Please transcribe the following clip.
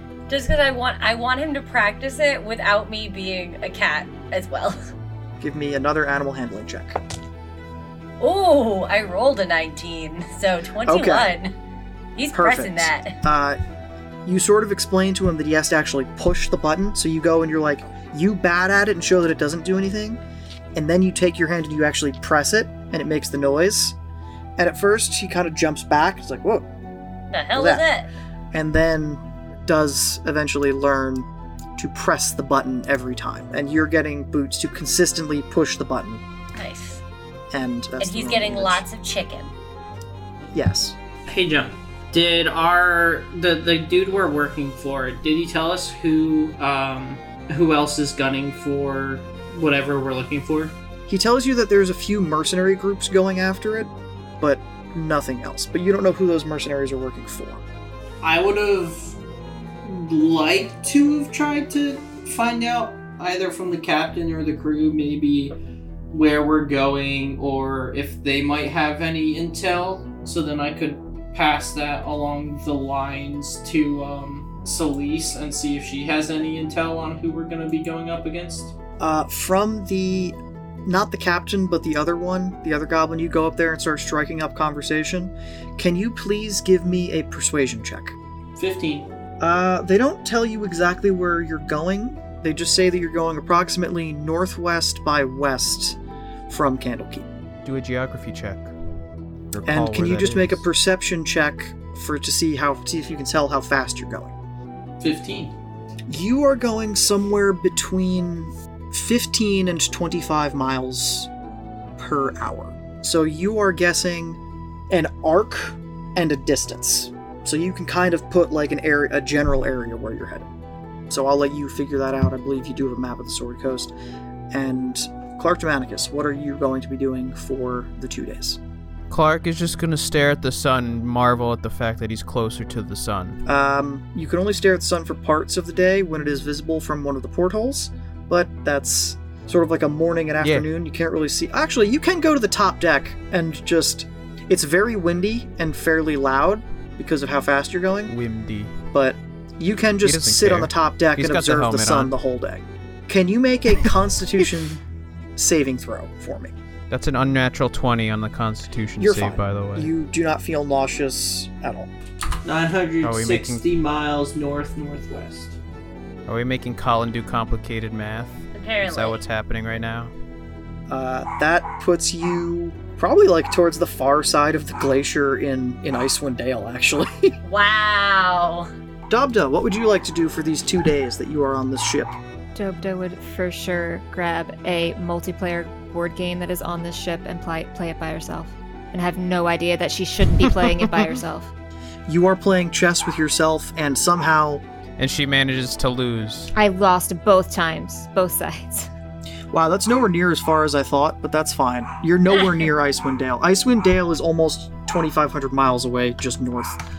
Just because I want I want him to practice it without me being a cat as well. Give me another animal handling check. Oh, I rolled a 19, so 21. He's pressing Perfect. that. Uh, you sort of explain to him that he has to actually push the button. So you go and you're like, you bat at it and show that it doesn't do anything. And then you take your hand and you actually press it, and it makes the noise. And at first, he kind of jumps back. It's like, whoa. The hell is That. it? And then does eventually learn to press the button every time. And you're getting Boots to consistently push the button. Nice. And, that's and he's the getting language. lots of chicken. Yes. Hey John, did our the the dude we're working for? Did he tell us who um who else is gunning for whatever we're looking for? He tells you that there's a few mercenary groups going after it, but nothing else. But you don't know who those mercenaries are working for. I would have liked to have tried to find out either from the captain or the crew maybe where we're going or if they might have any intel so then I could pass that along the lines to um Celise and see if she has any intel on who we're going to be going up against. Uh, from the, not the captain, but the other one, the other goblin, you go up there and start striking up conversation. Can you please give me a persuasion check? 15. Uh, they don't tell you exactly where you're going. They just say that you're going approximately northwest by west from Candlekeep. Do a geography check. Recall And can Oh, where you that just make a is. perception check for to see how see if you can tell how fast you're going? 15. You are going somewhere between 15 and 25 miles per hour. So you are guessing an arc and a distance. So you can kind of put like an area, a general area where you're headed. So I'll let you figure that out. I believe you do have a map of the Sword Coast. And Clark Germanicus, what are you going to be doing for the two days? Clark is just gonna stare at the sun and marvel at the fact that he's closer to the sun. Um, you can only stare at the sun for parts of the day when it is visible from one of the portholes, but that's sort of like a morning and Yeah. afternoon. You can't really see. Actually, you can go to the top deck and just. It's very windy and fairly loud because of how fast you're going, Windy. but You can just doesn't sit on care. the top deck He's and got the observe the, helmet sun on. the whole day. Can you make a Constitution saving throw for me? That's an unnatural 20 on the Constitution You're save, fine. by the way. You do not feel nauseous at all. Are we 960 making- miles north northwest. Are we making Colin do complicated math? Apparently. Is that what's happening right now? Uh, that puts you probably like towards the far side of the glacier in in Icewind Dale, actually. Wow. Dobda, what would you like to do for these two days that you are on this ship? Dobda would for sure grab a multiplayer board game that is on this ship and play, play it by herself. And have no idea that she shouldn't be playing it by herself. You are playing chess with yourself, and somehow, And she manages to lose. I lost both times, both sides. wow, that's nowhere near as far as I thought, but that's fine. You're nowhere near Icewind Dale. Icewind Dale is almost 2,500 miles away, just north.